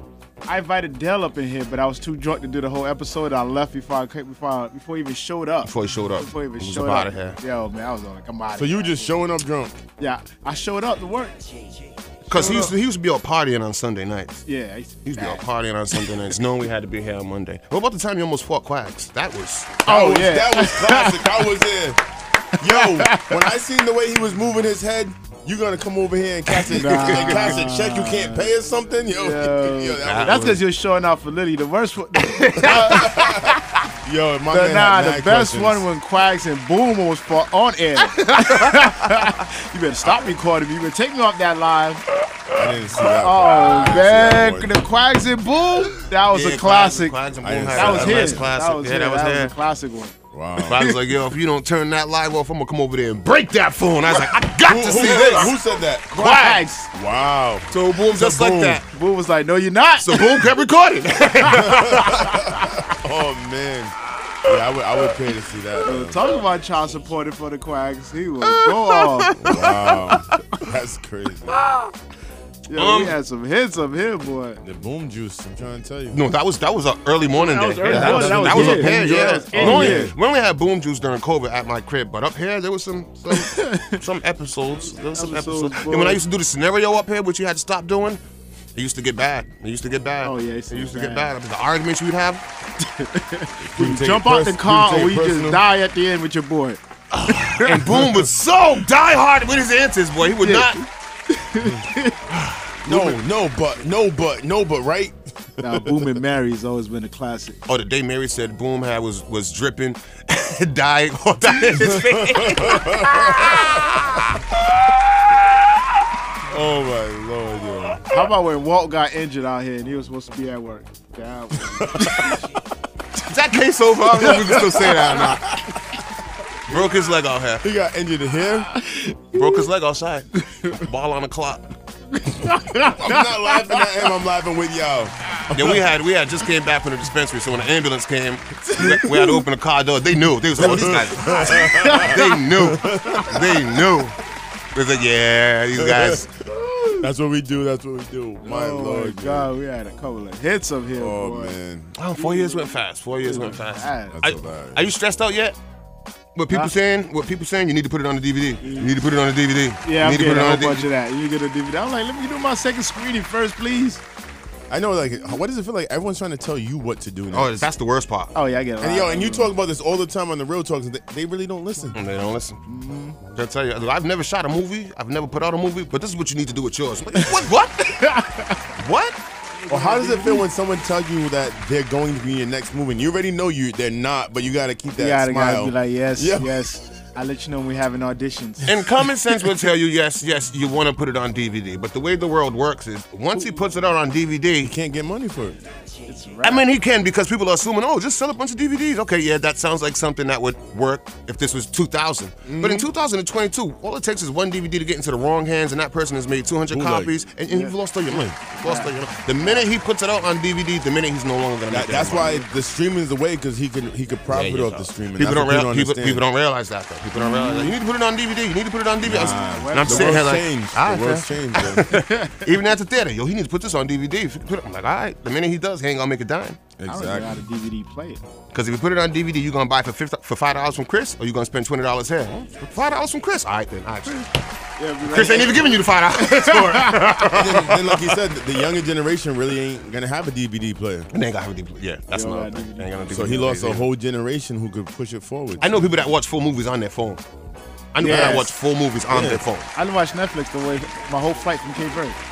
I invited Dell up in here, but I was too drunk to do the whole episode. I left before I came- before I, before he even showed up. Before he showed up. Before he even He was showed up up. outta here. Yo, man, I was like, I'm out. So you were just showing up drunk. yeah, I showed up to work. Because he used, to, he used to be out partying on Sunday nights. Yeah, I used to He used to be out bad. partying on Sunday nights, knowing we had to be here on Monday. What about the time you almost fought Quacks? That was. That Oh, was, yeah. that was classic. I was in. Yo, when I seen the way he was moving his head, you gonna come over here and cash a, Nah. and cash a check you can't pay or something? Yo, yo, that That's was- because you're showing off for Liddy. The worst one, yo, my the, man nah, had the mad best questions. one when Quacks and Boom was fought on air. you better stop recording me. You better take me off that live. I didn't see that. Oh I didn't see that man, one. the Quacks and Boom. That was Yeah, a Quacks and- classic. Quacks and I Boom didn't had that that was last his. classic. That was Yeah, his. that was that his. was a classic one. I was like, yo, if you don't turn that live off, I'm gonna come over there and break that phone. I was like, I got Who, to who see said- this. who said that? Quacks. Wow. So boom, just like boom. that. Boom was like, "No, you're not." So boom kept recording. Oh man. Yeah, I would, I would pay to see that. man. Talk about child supported for the quacks. He was go off. Wow, that's crazy. Yeah, Um, we had some hits up here, boy. The boom juice. I'm trying to tell you. No, that was that was an early morning That day. was early yeah, morning. that, That was, was up in here. here. Yeah, That was in We only- here. we only had boom juice during COVID at my crib, but up here there was some some, some episodes. There was some Episodes, episodes. boy. And when I used to do the scenario up here, which you had to stop doing, it used to get bad. It used to get bad. Oh yeah, it used to, get bad. I mean, the arguments we'd have. We jump out the car or we just die at the end with your boy. and Boom was so diehard with his answers, boy. He would not. No, no, but no, but no, but right. Now, Boom and Mary's always been a classic. Oh, the day Mary said Boom had was was dripping, dying all down his face. Oh my lord, yo. How about when Walt got injured out here and he was supposed to be at work? That was- Is that case over? I don't know if we can still say that or not. Broke his leg out here. He got injured here. Oh, Broke his leg outside. Ball on the clock. I'm not laughing at him. I'm laughing with y'all. Then we had we had just came back from the dispensary, so when the ambulance came, we, we had to open the car door. They knew. They was like, oh, these guys. they knew. They knew. They was like, yeah, these guys. That's what we do. That's what we do. My oh lord, my God, we had a couple of hits up here, Oh boy. man. Oh, four years went fast. Four years went fast. That's a lie. I- are you stressed out yet? What people saying? What people saying? You need to put it on the DVD. You need to put it on the DVD. Yeah, you I'm need to getting put it a whole on the bunch DVD. of that. You get a DVD. I'm like, let me do my second screening first, please. I know, like, what does it feel like? Everyone's trying to tell you what to do. Now. Oh, that's the worst part. Oh yeah, I get it. And yo, and you talk about this all the time on the real talks. They, they really don't listen. Mm-hmm. And Mm, They don't listen. They'll tell you. I've never shot a movie. I've never put out a movie. But this is what you need to do with yours. I'm like, what? What? what? Well, how does it feel when someone tells you that they're going to be in your next movie? And you already know you they're not, but you gotta keep that you gotta, smile. gotta be like, yes, Yeah. yes. I let you know when we having auditions. And common sense will tell you, yes, yes, you want to put it on DVD. But the way the world works is once he puts it out on DVD, he can't get money for it. It's I mean, he can because people are assuming, oh, just sell a bunch of DVDs. Okay, yeah, that sounds like something that would work if this was 2000. But in Mhm. 2022, all it takes is one DVD to get into the wrong hands, and that person has made 200 Bootleg. copies, and, and you've lost all your money. Lost all your money. The minute he puts it out on DVD, the minute he's no longer gonna. That- make that that's money. why the streaming is the way because he can he could profit Yeah, yeah, off yeah. the streaming. People That's don't, what real, people, understand. people don't realize that though. People don't realize that. You need to put it on DVD. You need to put it on DVD. I was- Nah, and I'm the sitting here world's like, "Ah, changed. The all right, world's fam. changed, Even at the theater, yo, he needs to put this on DVD. If you put it- I'm like, all right. The minute he does, he ain't gonna make a dime. I don't know how to DVD play it. Because if you put it on DVD, you gonna buy it for fif- for five dollars from Chris, or you gonna spend twenty dollars here. "Oh, for Five dollars from Chris. All right then. All right. Yeah, we Chris like- ain't even giving you the five dollars for it. And then, then like you said, the younger generation really ain't gonna have a DVD player. They ain't gonna have a DVD. Yeah, that's They don't another got thing. They ain't gonna So DVD he lost player, a yeah. whole generation who could push it forward. I know people that watch full movies on their phone. I know people Yes. that watch full movies on Yeah. their phone. I done watched Netflix the way my whole flight from Cape Verde.